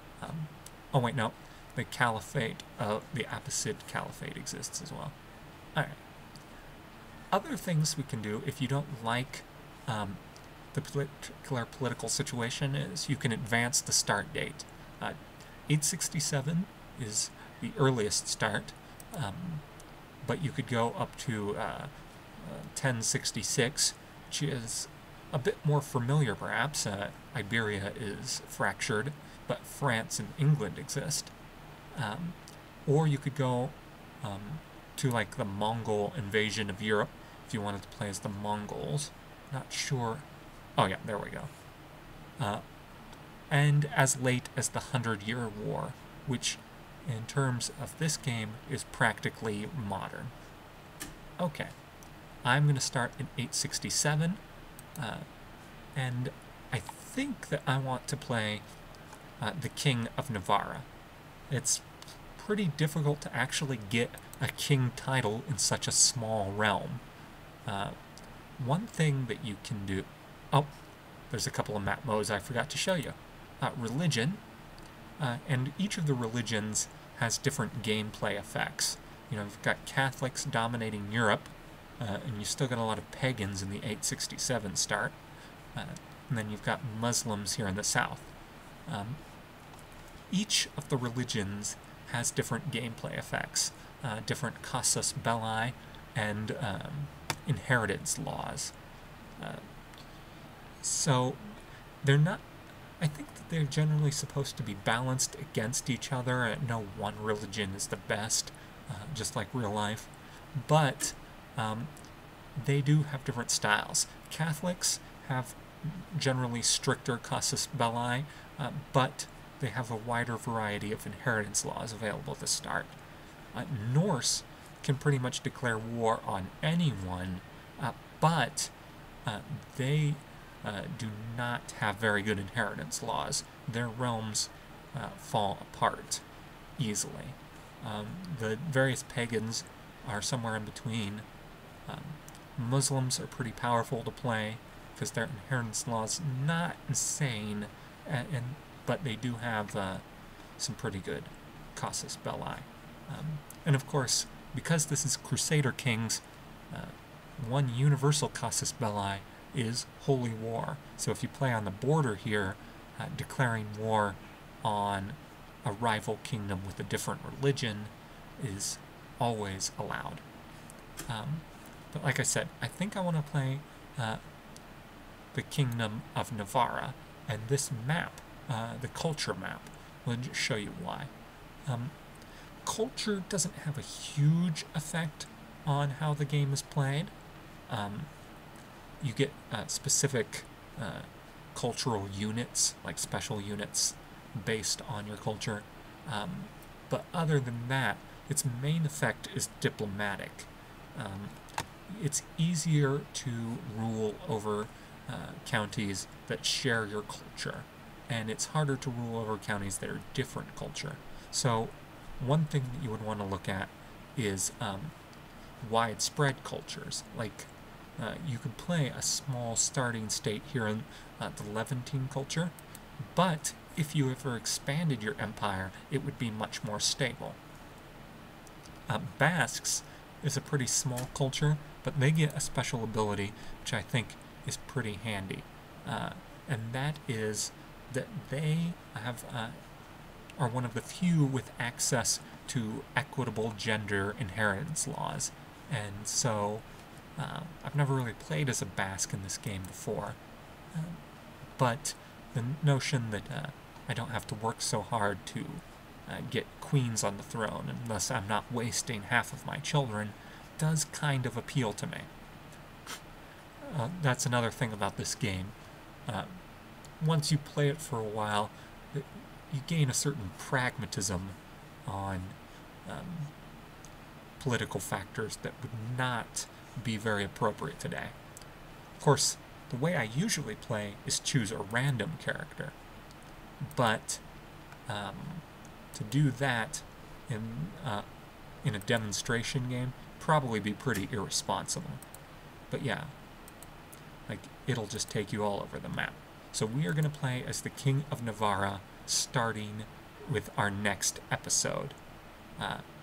Um, oh wait, no, the Caliphate, uh, the Abbasid Caliphate exists as well. All right. Other things we can do if you don't like um, the particular political situation is you can advance the start date. Uh, 867 is the earliest start, um, but you could go up to uh, 1066, uh, which is a bit more familiar perhaps. Uh, Iberia is fractured, but France and England exist. Um, or you could go um, to like the Mongol invasion of Europe if you wanted to play as the Mongols. Not sure. Oh yeah, there we go. Uh, and as late as the Hundred Year War, which in terms of this game is practically modern. Okay, I'm going to start in 867, uh, and I think that I want to play uh, the King of Navarra. It's pretty difficult to actually get a king title in such a small realm. Uh, one thing that you can do... Oh, there's a couple of map modes I forgot to show you. Uh, religion, uh, and each of the religions has different gameplay effects. You know, you've got Catholics dominating Europe, uh, and you still got a lot of pagans in the 867 start. Uh, and then you've got Muslims here in the south. Um, each of the religions has different gameplay effects, uh, different casus belli and um, inheritance laws. Uh, so they're not, I think that they're generally supposed to be balanced against each other, no one religion is the best, uh, just like real life. But um, they do have different styles. Catholics have generally stricter casus belli, uh, but they have a wider variety of inheritance laws available to start. Uh, Norse can pretty much declare war on anyone, uh, but uh, they uh, do not have very good inheritance laws. Their realms uh, fall apart easily. Um, the various pagans are somewhere in between. Um, Muslims are pretty powerful to play because their inheritance laws not insane, and, and but they do have uh, some pretty good casus belli. Um, and of course, because this is Crusader Kings, uh, one universal casus belli is holy war. So if you play on the border here, uh, declaring war on a rival kingdom with a different religion is always allowed. Um, but like I said, I think I want to play uh, the Kingdom of Navarra, and this map uh, the culture map. Just show you why. Um, culture doesn't have a huge effect on how the game is played. Um, you get uh, specific uh, cultural units, like special units, based on your culture. Um, but other than that, its main effect is diplomatic. Um, it's easier to rule over uh, counties that share your culture and it's harder to rule over counties that are different culture. So one thing that you would want to look at is um, widespread cultures. Like uh, you could play a small starting state here in uh, the Levantine culture, but if you ever expanded your empire, it would be much more stable. Uh, Basques is a pretty small culture, but they get a special ability, which I think is pretty handy. Uh, and that is that they have uh, are one of the few with access to equitable gender inheritance laws, and so uh, I've never really played as a Basque in this game before. Uh, but the notion that uh, I don't have to work so hard to uh, get queens on the throne, unless I'm not wasting half of my children, does kind of appeal to me. Uh, that's another thing about this game. Uh, once you play it for a while, you gain a certain pragmatism on um, political factors that would not be very appropriate today. Of course, the way I usually play is choose a random character, but um, to do that in uh, in a demonstration game probably be pretty irresponsible. But yeah, like it'll just take you all over the map. So we are going to play as the King of Navarra, starting with our next episode. Uh,